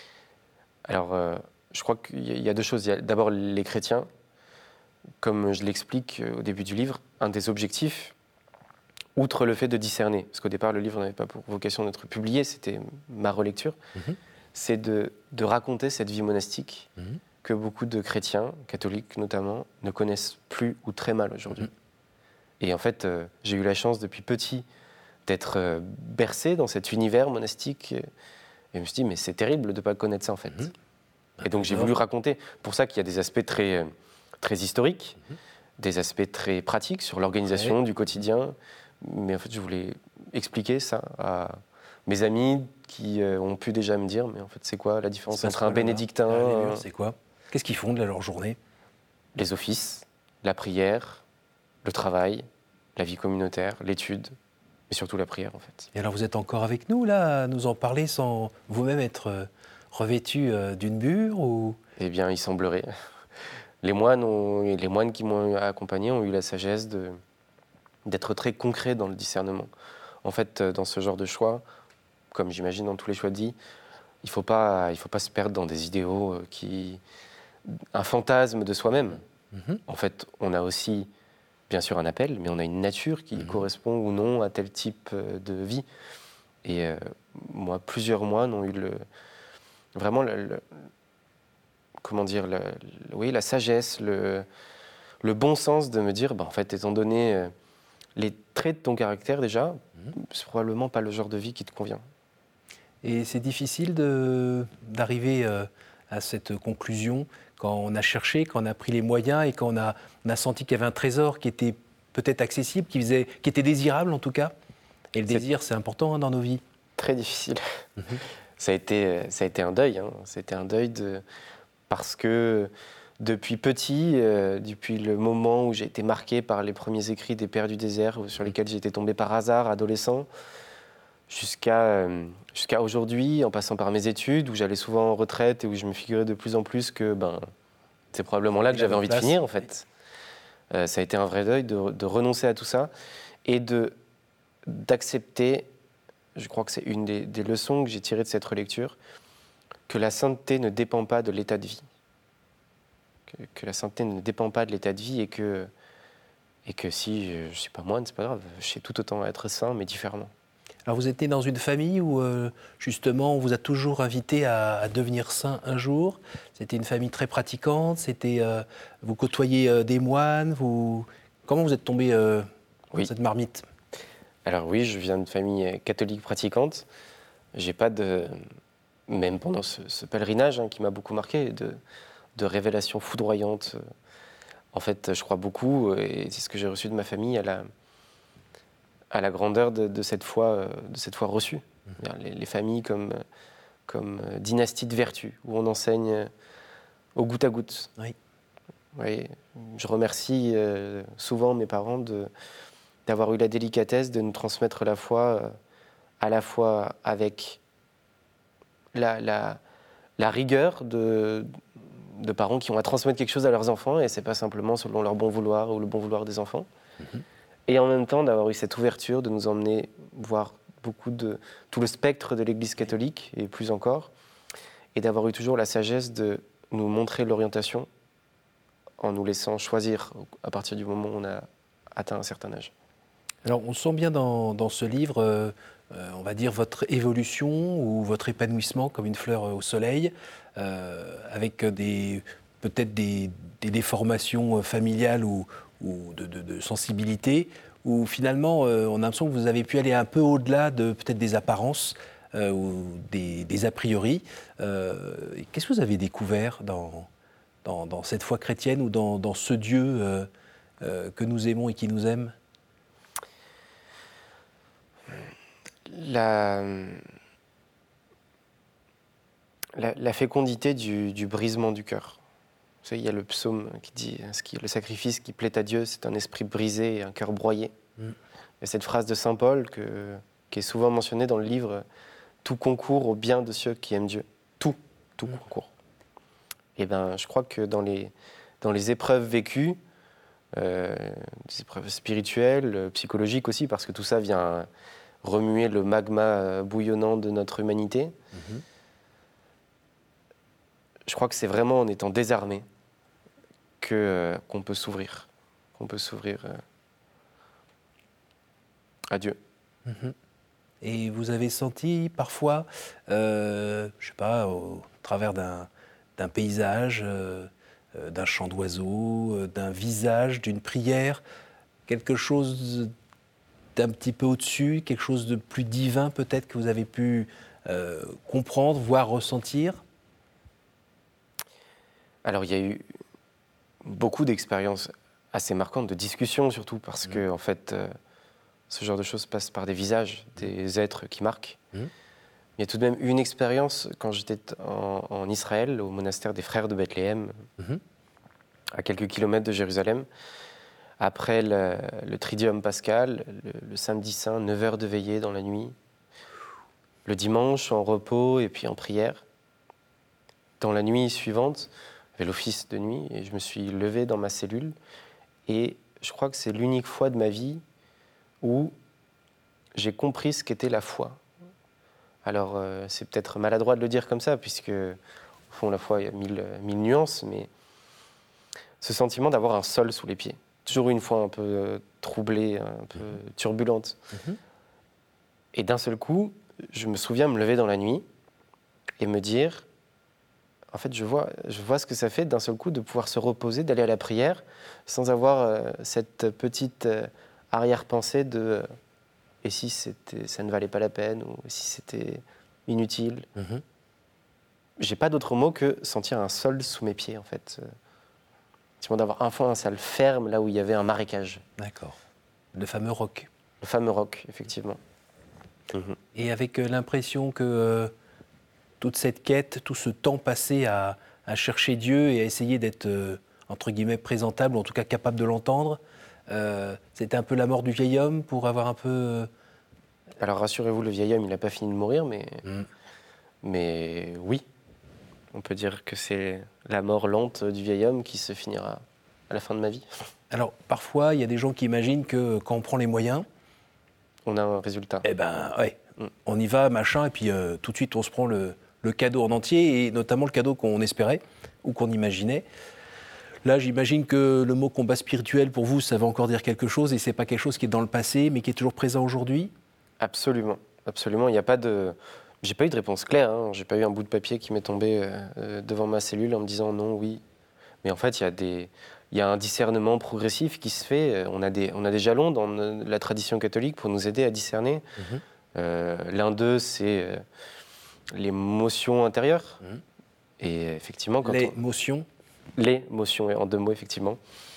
Alors, euh, je crois qu'il y a- deux choses. D'abord les chrétiens. Comme je l'explique euh, au début du livre, un des objectifs, outre le fait de discerner, parce qu'au départ, le livre n'avait pas pour vocation d'être publié, c'était ma relecture, Mhm. C'est de, de raconter cette vie monastique Mhm. que beaucoup de chrétiens, catholiques notamment, ne connaissent plus ou très mal aujourd'hui. Mhm. Et en fait, euh, j'ai eu la chance depuis petit d'être euh, bercé dans cet univers monastique. euh, Et je me suis dit, mais c'est terrible de ne pas connaître ça en fait. Mhm. Et donc j'ai voulu raconter. Pour ça qu'il y a des aspects très, très historiques, des aspects très pratiques sur l'organisation du quotidien. Mais en fait, je voulais expliquer ça à mes amis qui euh, ont pu déjà me dire, mais en fait, c'est quoi la différence entre un bénédictin, Ah, euh, C'est quoi? Qu'est-ce qu'ils font de leur journée? les offices, la prière, le travail, la vie communautaire, l'étude, mais surtout la prière en fait. Et alors vous êtes encore avec nous là, à nous en parler sans vous-même être euh, revêtu euh, d'une bure ou? Eh bien, il semblerait. Les moines, ont- les moines qui m'ont accompagné ont eu la sagesse d'être très concrets dans le discernement. En fait, dans ce genre de choix, comme j'imagine dans tous les choix de vie, il ne faut, pas- il faut pas se perdre dans des idéaux euh, qui. un fantasme de soi-même. Mhm. En fait, on a aussi, bien sûr, un appel, mais on a une nature qui Mhm. correspond ou non à tel type euh, de vie. Et euh, moi, plusieurs moines ont eu le, vraiment le, le- comment dire, le- oui, la sagesse, le, le bon sens de me dire, bah, en fait, étant donné les traits de ton caractère déjà, Mhm. c'est probablement pas le genre de vie qui te convient. Et c'est difficile d'arriver euh, à cette conclusion quand on a cherché, quand on a pris les moyens et quand on a, on a senti qu'il y avait un trésor qui était peut-être accessible, qui, faisait, qui était désirable en tout cas. Et le désir, c'est important hein, dans nos vies. très difficile. Mhm. ça, a été, ça a été un deuil. Hein. C'était un deuil de... parce que depuis petit, euh, depuis le moment où j'ai été marqué par les premiers écrits des Pères du désert, sur lesquels j'étais tombé par hasard, adolescent, jusqu'à euh, jusqu'à aujourd'hui, en passant par mes études, où j'allais souvent en retraite et où je me figurais de plus en plus que ben, c'est probablement là que j'avais envie de finir, en fait. Euh, ça a été un vrai deuil de, de renoncer à tout ça et de d'accepter, je crois que c'est une des, des leçons que j'ai tirées de cette relecture, que la sainteté ne dépend pas de l'état de vie. Que, que la sainteté ne dépend pas de l'état de vie et que, et que si je ne suis pas moine, c'est pas grave, je sais tout autant être saint, mais différemment. Alors vous né dans une famille où euh, justement on vous a toujours invité à, à devenir saint un jour. C'était une famille très pratiquante. C'était euh, vous côtoyez euh, des moines. Vous comment vous êtes tombé Oui. dans cette marmite? Alors oui, je viens d'une famille catholique pratiquante. J'ai pas de, même pendant ce, ce pèlerinage hein, qui m'a beaucoup marqué, de, de révélations foudroyantes. En fait, je crois beaucoup, et c'est ce que j'ai reçu de ma famille, à la, à la grandeur de, de cette foi, euh, de cette foi reçue. C'est-à-dire Les, les familles comme, euh, comme euh, dynastie de vertu, où on enseigne au goutte à goutte. Oui. Oui, je remercie souvent mes parents d'avoir eu la délicatesse de nous transmettre la foi à la fois avec la, la, la rigueur de, de parents qui ont à transmettre quelque chose à leurs enfants et c'est pas simplement selon leur bon vouloir ou le bon vouloir des enfants. Et en même temps d'avoir eu cette ouverture de nous emmener voir beaucoup de tout le spectre de l'Église catholique et plus encore, et d'avoir eu toujours la sagesse de nous montrer l'orientation en nous laissant choisir à partir du moment où on a atteint un certain âge. Alors on sent bien dans, ce livre, euh, euh, on va dire votre évolution ou votre épanouissement comme une fleur au soleil, euh, avec peut-être des, des déformations familiales ou, ou de, sensibilité, où finalement euh, on a l'impression que vous avez pu aller un peu au-delà de peut-être des apparences euh, ou des, a priori. Euh, qu'est-ce que vous avez découvert dans, cette foi chrétienne ou dans, ce Dieu que nous aimons et qui nous aime? La, fécondité du brisement du cœur. Vous savez, il y a le psaume qui dit ce qui, le sacrifice qui plaît à Dieu, c'est un esprit brisé et un cœur broyé. Mm. A cette phrase de saint Paul que, qui est souvent mentionnée dans le livre Tout concourt au bien de ceux qui aiment Dieu. Tout, tout mm. concourt. Et ben, je crois que dans les, dans les épreuves vécues, euh, des épreuves spirituelles, psychologiques aussi, parce que tout ça vient remuer le magma euh, bouillonnant de notre humanité. Mm-hmm je crois que c'est vraiment en étant désarmé que euh, qu'on peut s'ouvrir, qu'on peut s'ouvrir euh, à Dieu. Mhm. Et vous avez senti parfois, euh, je sais pas, au travers d'un paysage, d'un chant d'oiseau, d'un visage, d'une prière, quelque chose d'un petit peu au-dessus, quelque chose de plus divin peut-être que vous avez pu comprendre, voire ressentir? Alors il y a eu beaucoup d'expériences assez marquantes, de discussions surtout, parce mmh. que en fait, euh, ce genre de choses passe par des visages, des êtres qui marquent. Mmh. Il y a tout de même une expérience quand j'étais en, Israël, au monastère des Frères de Bethléem, mmh. à quelques kilomètres de Jérusalem. Après le, Tridium pascal, le, samedi saint, 9 heures de veillée dans la nuit. Le dimanche, en repos et puis en prière. Dans la nuit suivante, l'office de nuit et je me suis levé dans ma cellule et je crois que c'est l'unique fois de ma vie où j'ai compris ce qu'était la foi. Alors euh, c'est peut-être maladroit de le dire comme ça puisque au fond la foi il y a mille, mille nuances mais ce sentiment d'avoir un sol sous les pieds, toujours une fois un peu euh, troublée, un peu mhm. turbulente. Mhm. Et d'un seul coup, je me souviens me lever dans la nuit et me dire en fait, je vois, je vois ce que ça fait d'un seul coup de pouvoir se reposer, d'aller à la prière, sans avoir euh, cette petite euh, arrière-pensée de euh, et si c'était, ça ne valait pas la peine ou si c'était inutile? Mm J'ai pas d'autre mot que sentir un sol sous mes pieds, en fait. C'est d'avoir enfin un sol ferme là où il y avait un marécage. D'accord. Le fameux roc. Le fameux roc, effectivement. Mhm. Et avec l'impression que toute cette quête, tout ce temps passé à, chercher Dieu et à essayer d'être, euh, entre guillemets, présentable, en tout cas capable de l'entendre. Euh, c'était un peu la mort du vieil homme pour avoir un peu... Euh, Alors rassurez-vous, le vieil homme, il n'a pas fini de mourir, mais, mm. mais oui, on peut dire que c'est la mort lente du vieil homme qui se finira à la fin de ma vie. Alors parfois, il y a des gens qui imaginent que quand on prend les moyens... On a un résultat. Eh ben, ouais, mm. on y va, machin, et puis tout de suite, on se prend le, le cadeau en entier, et notamment le cadeau qu'on espérait ou qu'on imaginait. Là, j'imagine que le mot combat spirituel, pour vous, ça veut encore dire quelque chose, et c'est pas quelque chose qui est dans le passé, mais qui est toujours présent aujourd'hui? Absolument, absolument. Il n'y a pas de... J'ai pas eu de réponse claire. Hein. J'ai pas eu un bout de papier qui m'est tombé euh, euh, devant ma cellule en me disant non, oui. Mais en fait, il y a des, il y a un discernement progressif qui se fait. On a des, on a des jalons dans la tradition catholique pour nous aider à discerner. Mhm. Euh, l'un d'eux, c'est les motions intérieures. Mmh. Et effectivement, quand les motions Les motions, en deux mots, effectivement.